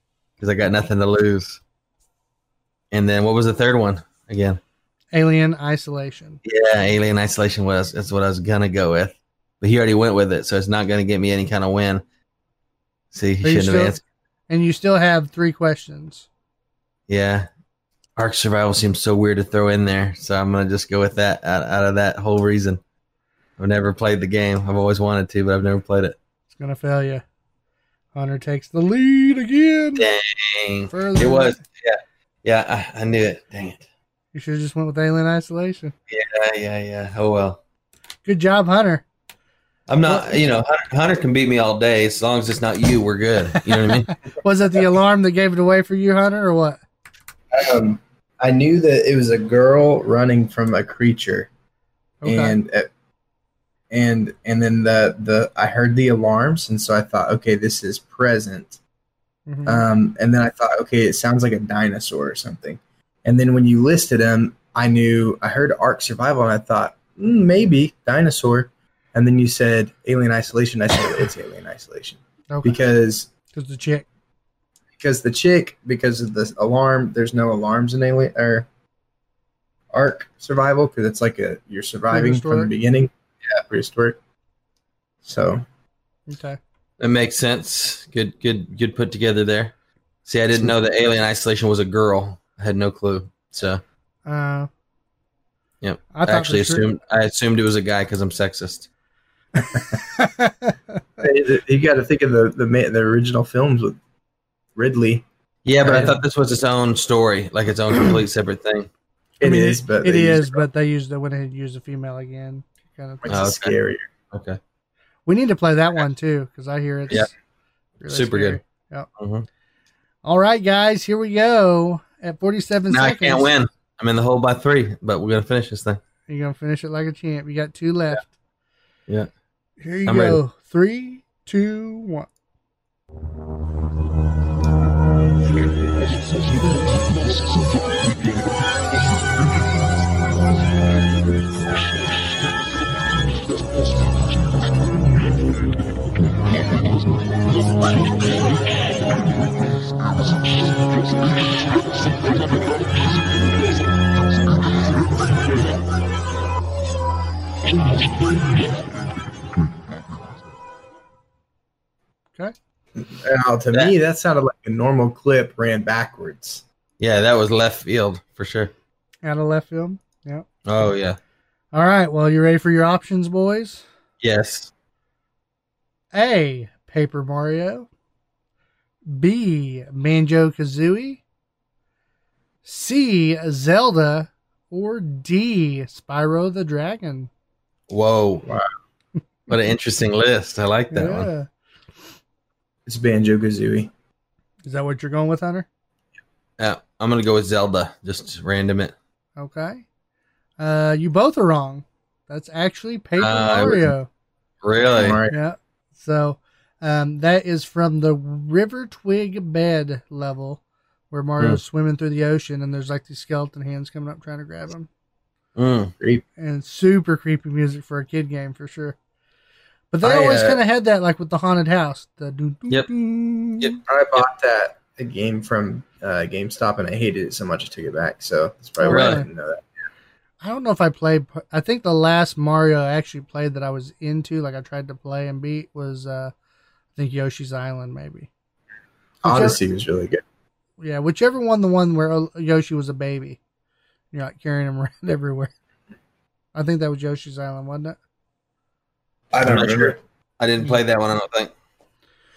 because I got nothing to lose. And then what was the third one again? Alien Isolation. Yeah, Alien Isolation was that's what I was gonna go with, but he already went with it, so it's not gonna get me any kind of win. See, he Are you shouldn't have still- answered. And you still have three questions. Yeah, Ark Survival seems so weird to throw in there, so I'm gonna just go with that out, out of that whole reason. I've never played the game. I've always wanted to, but I've never played it. It's going to fail you. Hunter takes the lead again. Dang, Further. it was. Yeah, yeah, I, I knew it. Dang it. You should have just went with Alien Isolation. Yeah, yeah, yeah. Oh well. Good job, Hunter. I'm not, you know, Hunter, Hunter can beat me all day as long as it's not you. We're good. You know what I mean? Was it the alarm that gave it away for you, Hunter, or what? Um, I knew that it was a girl running from a creature, and uh, and and then the the I heard the alarms, and so I thought, okay, this is present. Mhm. Um, and then I thought, okay, it sounds like a dinosaur or something. And then when you listed them, I knew I heard Ark Survival, and I thought mm, maybe dinosaur. And then you said Alien Isolation. I said it's Alien Isolation okay. because Because the chick. because the chick because of the alarm. There's no alarms in Alien or Ark Survival because it's like a you're surviving from the Prehistoric. beginning. Yeah, prehistoric. So Okay. It makes sense. Good, good, good put together there. See, I didn't know that Alien Isolation was a girl. I had no clue. So Uh, Yep. I, I, thought for actually sure- assumed I assumed it was a guy because I'm sexist. you got to think of the the ma- the original films with Ridley. Yeah, but I thought this was its own story, like its own complete separate thing. I It is, mean, but it they is, used it, but they used they went ahead and used the female again. Kind of which thing. Oh, is okay. scarier. Okay. We need to play that one too because I hear it's Yeah. really Super scary. good. Yep. Mhm. All right, guys, here we go at 47 Now I seconds. can't win. I'm in the hole by three, but we're gonna finish this thing. You're gonna finish it like a champ. You got two left. Yeah. Here you I'm go. Three, two, one. Okay. Now, to me, that sounded like a normal clip ran backwards. Yeah, that was left field for sure. Out of left field. Yep. Oh yeah. All right. Well, you ready for your options, boys? Yes. A. Paper Mario. B. Banjo Kazooie. C. Zelda. Or D. Spyro the Dragon. Whoa. What an interesting list. I like that one. yeah. It's Banjo Kazooie. Is that what you're going with, Hunter? Uh, I'm gonna go with Zelda. Just random it. Okay. Uh, you both are wrong. That's actually Paper Ah, I Mario. Really? All right. Yeah. So um, that is from the River Twig Bed level where Mario's swimming through the ocean and there's like these skeleton hands coming up trying to grab him. Mm. And super creepy music for a kid game for sure. But they I, always uh, kind of had that like with the haunted house. The doo doo Yep. doo. Yep. I bought that a game from uh, GameStop and I hated it so much I took it back. So that's probably why I Really? didn't know that. I don't know if I played. I think the last Mario I actually played that I was into, like I tried to play and beat, was uh, I think Yoshi's Island, maybe. Whichever- Odyssey was really good. Yeah, whichever one, the one where O- Yoshi was a baby. You're like carrying him around everywhere. I think that was Yoshi's Island, wasn't it? I I'm don't not remember. I didn't play that one. I don't think.